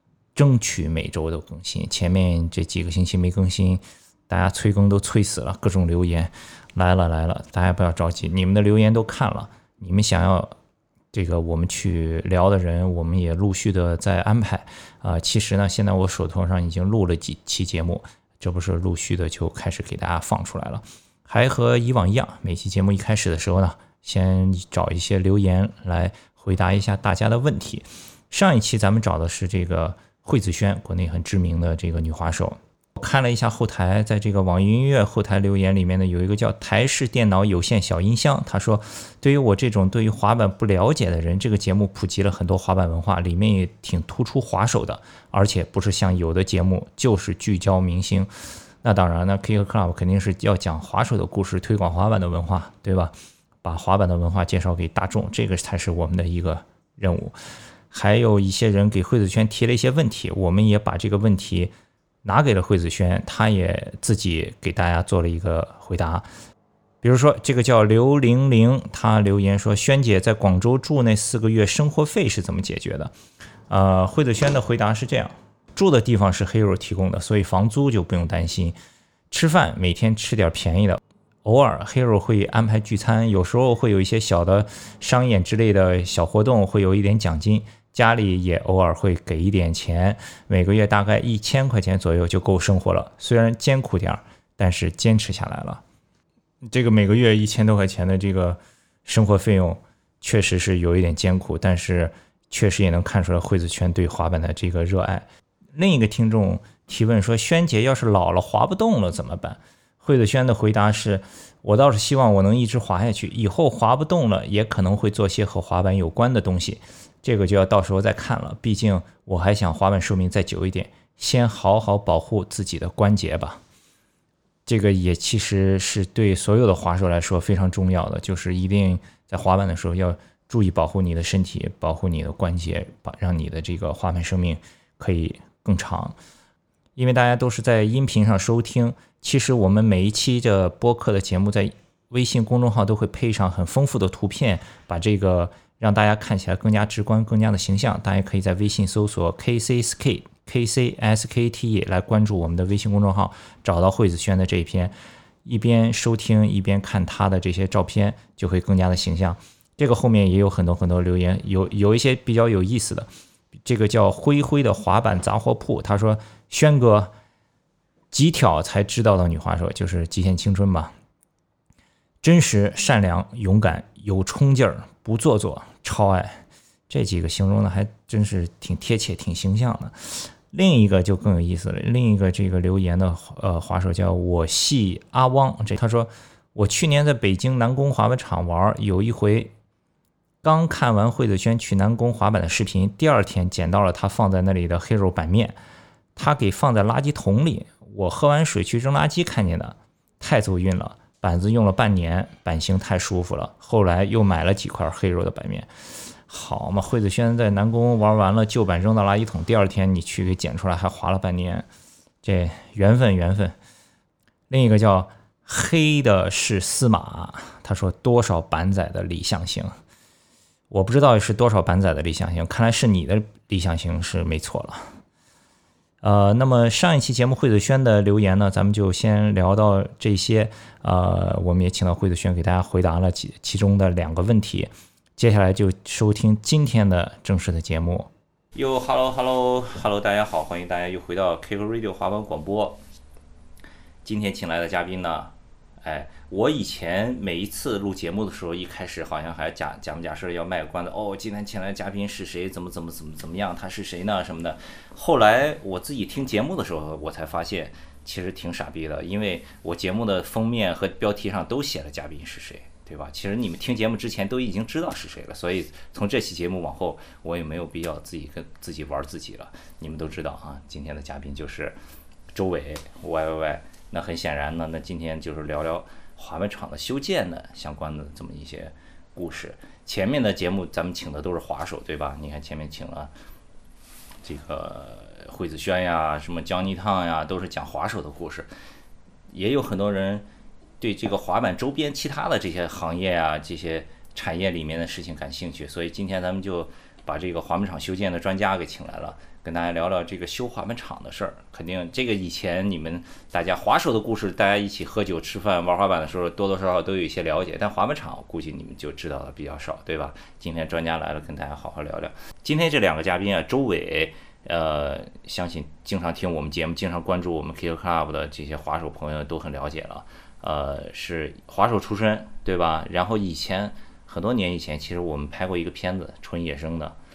争取每周都更新。前面这几个星期没更新，大家催更都催死了，各种留言来了来了，大家不要着急，你们的留言都看了，你们想要。这个我们去聊的人，我们也陆续的在安排啊、其实呢，现在我手头上已经录了几期节目，这不是陆续的就开始给大家放出来了。还和以往一样，每期节目一开始的时候呢，先找一些留言来回答一下大家的问题。上一期咱们找的是这个惠子轩，国内很知名的这个女滑手。我看了一下后台，在这个网易音乐后台留言里面呢，有一个叫台式电脑有线小音箱，他说：“对于我这种对于滑板不了解的人，这个节目普及了很多滑板文化，里面也挺突出滑手的，而且不是像有的节目就是聚焦明星。那当然呢，Kick Club 肯定是要讲滑手的故事，推广滑板的文化，对吧？把滑板的文化介绍给大众，这个才是我们的一个任务。还有一些人给惠子轩提了一些问题，我们也把这个问题拿给了惠子轩，他也自己给大家做了一个回答。比如说，这个叫刘玲玲，她留言说：“轩姐在广州住那四个月，生活费是怎么解决的？”呃，惠子轩的回答是这样：住的地方是 Hero 提供的，所以房租就不用担心。吃饭每天吃点便宜的，偶尔 Hero 会安排聚餐，有时候会有一些小的商演之类的小活动，会有一点奖金。家里也偶尔会给一点钱，每个月大概一千块钱左右就够生活了。虽然艰苦点儿，但是坚持下来了。这个每个月一千多块钱的这个生活费用，确实是有一点艰苦，但是确实也能看出来惠子圈对滑板的这个热爱。另一个听众提问说：“轩姐要是老了滑不动了怎么办？”惠子轩的回答是：“我倒是希望我能一直滑下去，以后滑不动了，也可能会做些和滑板有关的东西。这个就要到时候再看了，毕竟我还想滑板寿命再久一点，先好好保护自己的关节吧。”这个也其实是对所有的滑手来说非常重要的，就是一定在滑板的时候要注意保护你的身体，保护你的关节，把让你的这个滑板生命可以更长。因为大家都是在音频上收听，其实我们每一期的播客的节目在微信公众号都会配上很丰富的图片，把这个让大家看起来更加直观、更加的形象。大家可以在微信搜索 KCSK KCSKT 来关注我们的微信公众号，找到惠子轩的这一篇，一边收听一边看他的这些照片，就会更加的形象。这个后面也有很多很多留言，有有一些比较有意思的，这个叫灰灰的滑板杂货铺，他说：“轩哥，极挑才知道的女滑手就是《极限青春》吧？真实、善良、勇敢、有冲劲儿，不做作，超爱。”这几个形容的还真是挺贴切、挺形象的。另一个就更有意思了，另一个这个留言的呃滑手叫我系阿汪，这他说我去年在北京南宫滑板场玩儿，有一回刚看完惠子轩去南宫滑板的视频，第二天捡到了他放在那里的 Hero 版面，他给放在垃圾桶里，我喝完水去扔垃圾看见的，太走运了。板子用了半年，版型太舒服了。后来又买了几块 Hero 的版面，好嘛，惠子轩在南宫玩完了旧版扔到垃圾桶，第二天你去给捡出来，还划了半年，这缘分缘分。另一个叫黑的是司马，他说多少板仔的理想型，我不知道是多少板仔的理想型，看来是你的理想型是没错了。呃，那么上一期节目惠子轩的留言呢，咱们就先聊到这些。呃，我们也请到惠子轩给大家回答了其其中的两个问题。接下来就收听今天的正式的节目。哟，hello hello hello，大家好，欢迎大家又回到 Kick Radio 滑板广播。今天请来的嘉宾呢，哎，我以前每一次录节目的时候，一开始好像还假假模假式要卖个关子，哦，今天请来的嘉宾是谁，怎么怎么怎么怎么样，他是谁呢什么的。后来我自己听节目的时候，我才发现其实挺傻逼的，因为我节目的封面和标题上都写了嘉宾是谁。对吧？其实你们听节目之前都已经知道是谁了，所以从这期节目往后，我也没有必要自己跟自己玩自己了。你们都知道啊，今天的嘉宾就是周伟 Y Y Y。那很显然呢，那今天就是聊聊滑板场的修建的相关的这么一些故事。前面的节目咱们请的都是滑手，对吧？你看前面请了啊呃这个惠子轩呀，什么江尼烫呀，都是讲滑手的故事。也有很多人对这个滑板周边其他的这些行业啊、这些产业里面的事情感兴趣，所以今天咱们就把这个滑板场修建的专家给请来了，跟大家聊聊这个修滑板场的事儿。肯定这个以前你们大家滑手的故事，大家一起喝酒、吃饭、玩滑板的时候，多多少少都有一些了解，但滑板场我估计你们就知道的比较少，对吧？今天专家来了，跟大家好好聊聊。今天这两个嘉宾啊，周伟。呃，相信经常听我们节目、经常关注我们 Kick Club 的这些滑手朋友都很了解了。呃，是滑手出身，对吧？然后以前很多年以前，其实我们拍过一个片子，纯野生的，